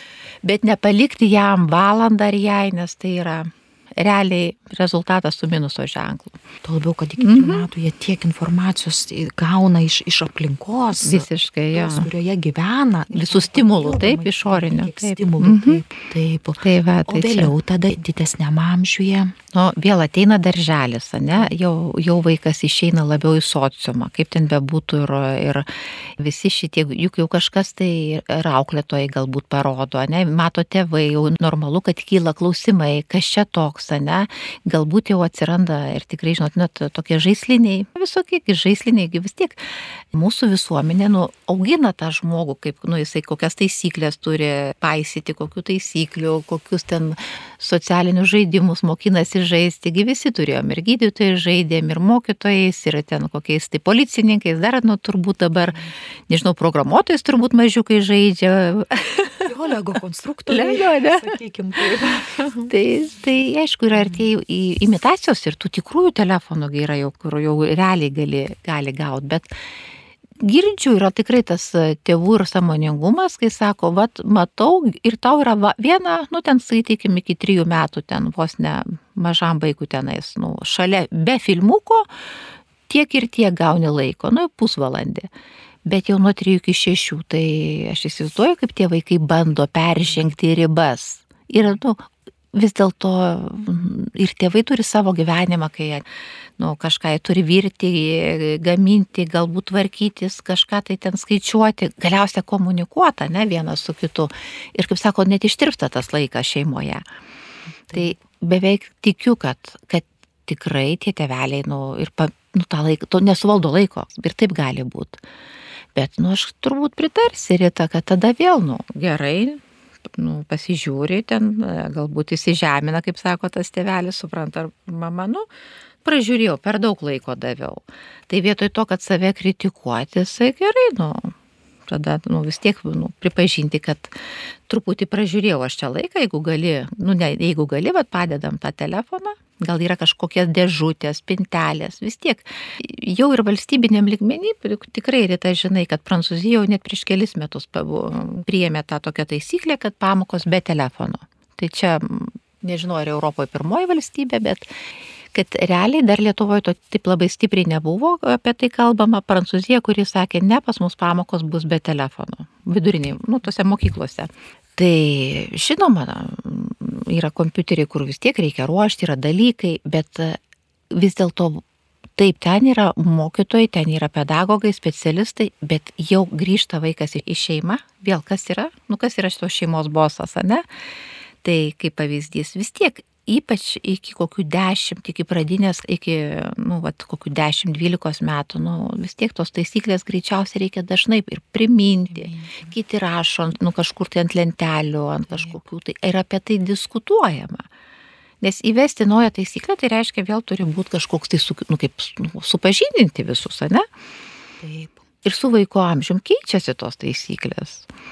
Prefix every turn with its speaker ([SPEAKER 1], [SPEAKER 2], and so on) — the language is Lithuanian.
[SPEAKER 1] bet nepalikti jam valandą ar jai, nes tai yra realiai rezultatas su minuso ženklu.
[SPEAKER 2] Tuo labiau, kad iki mm -hmm. metų jie tiek informacijos gauna iš, iš aplinkos.
[SPEAKER 1] Visiškai, jo.
[SPEAKER 2] Tos, kurioje gyvena.
[SPEAKER 1] Visų stimulų, taip, išorinių.
[SPEAKER 2] Taip, stimulų, mm -hmm. taip. taip.
[SPEAKER 1] Tai va, tai
[SPEAKER 2] o vėliau čia. tada didesniam amžiuje.
[SPEAKER 1] Nu, vėl ateina darželis, ne? Jau, jau vaikas išeina labiau į sociumą, kaip ten bebūtų ir, ir visi šitie, juk jau kažkas tai rauklėtojai galbūt parodo, ne? Mato tėvai, jau normalu, kad kyla klausimai, kas čia toks, ne? Galbūt jau atsiranda ir tikrai, žinot, net tokie žaisliniai, visokie žaisliniai, vis tiek mūsų visuomenė, nu, augina tą žmogų, kaip, nu, jisai kokias taisyklės turi paisyti, kokių taisyklių, kokius ten socialinius žaidimus mokinasi žaisti, taigi visi turėjom ir gydytojai žaidėm, ir mokytojais, ir ten kokiais tai policininkais, dar, nu, turbūt dabar, nežinau, programuotojais turbūt mažiukai žaidžia.
[SPEAKER 2] Jo, lego konstruktoriai. Lego, ne? Sakykim, taip.
[SPEAKER 1] tai, tai, aišku, yra ir tie imitacijos ir tų tikrųjų telefonų yra jau, kur jau realiai gali, gali gauti, bet girdžiu yra tikrai tas e, tėvų ir samoningumas, kai sako, vat, matau ir tau yra va, viena, nu ten skaitykim iki trijų metų ten vos ne mažam vaikų tenais, nu, šalia be filmuko, tiek ir tiek gauni laiko, nu, pusvalandį. Bet jau nuo 3 iki 6, tai aš įsivaizduoju, kaip tie vaikai bando peržengti ribas. Ir, nu, vis dėlto ir tėvai turi savo gyvenimą, kai nu, kažką turi virti, gaminti, galbūt tvarkytis, kažką tai ten skaičiuoti, galiausiai komunikuota, ne vienas su kitu. Ir kaip sako, net ištirpsta tas laikas šeimoje. Tai beveik tikiu, kad, kad tikrai tie teveliai, nu, ir pa, nu, tą laiką, to nesuvaldo laiko. Ir taip gali būti. Bet, nu, aš turbūt pritarsi ryta, kad tada vėl, nu, gerai, nu, pasižiūri ten, galbūt įsižemina, kaip sako tas tėvelis, supranta, ar mama, nu, pražiūrėjau, per daug laiko daviau. Tai vietoj to, kad save kritikuoti, jisai gerai, nu, tada nu, vis tiek nu, pripažinti, kad truputį pražiūrėjau aš čia laiką, jeigu gali, nu, ne, jeigu gali, bet padedam tą telefoną, gal yra kažkokie dėžutės, pintelės, vis tiek jau ir valstybiniam ligmenį, tikrai ryta žinai, kad Prancūzija jau net prieš kelis metus priėmė tą tokią taisyklę, kad pamokos be telefono. Tai čia, nežinau, ar Europoje pirmoji valstybė, bet kad realiai dar Lietuvoje to taip labai stipriai nebuvo apie tai kalbama. Prancūzija, kuri sakė, ne, pas mus pamokos bus be telefonų, viduriniai, nu, tose mokyklose. Tai žinoma, yra kompiuteriai, kur vis tiek reikia ruošti, yra dalykai, bet vis dėlto taip, ten yra mokytojai, ten yra pedagogai, specialistai, bet jau grįžta vaikas į šeimą, vėl kas yra, nu kas yra šitos šeimos bosas, ne? Tai kaip pavyzdys, vis tiek ypač iki kokių dešimt, iki pradinės, iki, nu, vat, kokių dešimt, dvylikos metų, nu, vis tiek tos taisyklės greičiausiai reikia dažnai ir priminti, mm. kiti rašo, nu, kažkur tai ant lentelių, ant kažkokių, tai ir apie tai diskutuojama. Nes įvesti naują taisyklę, tai reiškia vėl turi būti kažkoks tai, su, nu, kaip nu, supažindinti visus, ne? Taip ir su vaiko amžium keičiasi tos taisyklės.